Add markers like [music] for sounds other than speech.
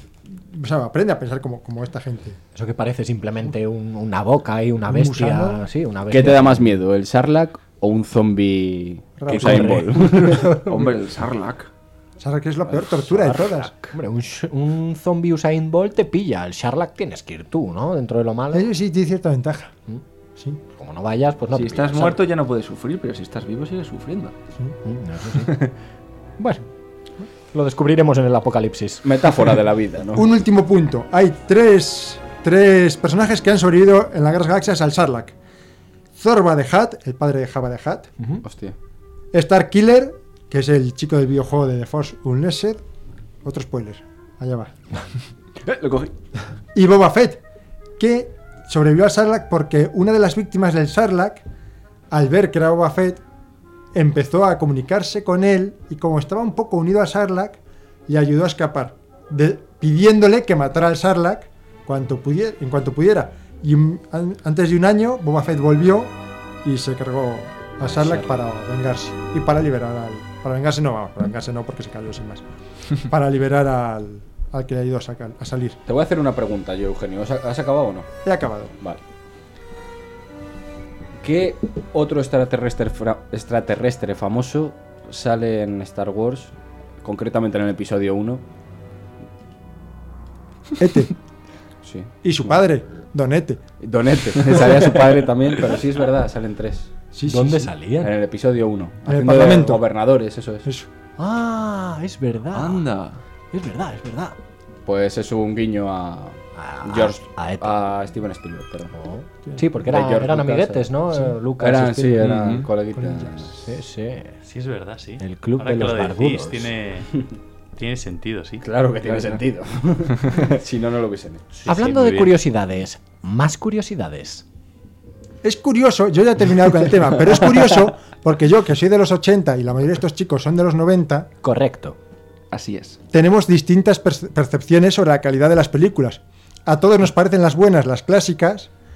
o sea, aprende a pensar como, como esta gente. Eso que parece simplemente un- una boca y una bestia. gusano? Sí, una bestia. ¿Qué te da más miedo, el Sarlacc o un zombie que Raúl. Usain Bolt? Hombre, el Sarlacc. Sarlacc es la peor tortura de todas. Hombre, un, sh- un zombie Usain Bolt te pilla. El Sharlack tienes que ir tú, ¿no? Dentro de lo malo. Eso sí tiene cierta ventaja. Sí. Como no vayas, pues no si te estás pillan, muerto ya no puedes sufrir, pero si estás vivo sigues sufriendo. ¿sabes? Mm, eso sí. bueno, lo descubriremos en el apocalipsis. [laughs] Metáfora de la vida, ¿no? Un último punto. Hay tres, tres personajes que han sobrevivido en las Guerras Galaxias al Sarlacc. Zorba de Hat, el padre de Java de Hat. Hostia. Star Killer, que es el chico del videojuego de The Force Unleashed. Otro spoiler. Allá va. Eh, lo cogí. y Boba Fett, que sobrevivió al Sarlacc porque una de las víctimas del Sarlacc, al ver que era Boba Fett, empezó a comunicarse con él y como estaba un poco unido al Sarlacc, le ayudó a escapar, de- pidiéndole que matara al Sarlacc cuanto pudie- en cuanto pudiera. Y un- an- antes de un año, Boba Fett volvió y se cargó a Sarlacc para vengarse y para liberar al... Para vengarse no, vamos, para vengarse no porque se cayó sin más. Para liberar al, al que le ayudó a, sacar, a salir. Te voy a hacer una pregunta yo, Eugenio. ¿Has, has acabado o no? He acabado. Vale. ¿Qué otro extraterrestre, fra- extraterrestre famoso sale en Star Wars, concretamente en el episodio 1? Ete. Sí. Este Y su padre, Este. Donete. Donete. Salía su padre también, pero sí es verdad, salen tres. ¿Dónde En salían? el episodio 1. Parlamento. gobernadores, eso es. Eso. Ah, es verdad. Anda. Es verdad, es verdad. Pues es un guiño a A- George, a Ete. a, Steven Spielberg, perdón. Sí, porque De era- George eran Lucas, amiguetes, eh. ¿no? Eh, Lucas. Eran, sí, Spielberg. eran Ujú. coleguitas. Sí, sí. Sí, es verdad, sí. El club Ahora de que los lo decís, barbudos. tiene, tiene sentido, sí. Claro que tiene sentido. [laughs] si no, no lo hubiesen hecho. Sí, Hablando sí, muy de bien. curiosidades, más curiosidades. Es curioso, yo ya he terminado con el tema, pero es curioso porque yo, que soy de los 80 y la mayoría de estos chicos son de los 90, Correcto. Así es. tenemos distintas perce- percepciones sobre la calidad de las películas. A todos nos parecen las buenas, las clásicas,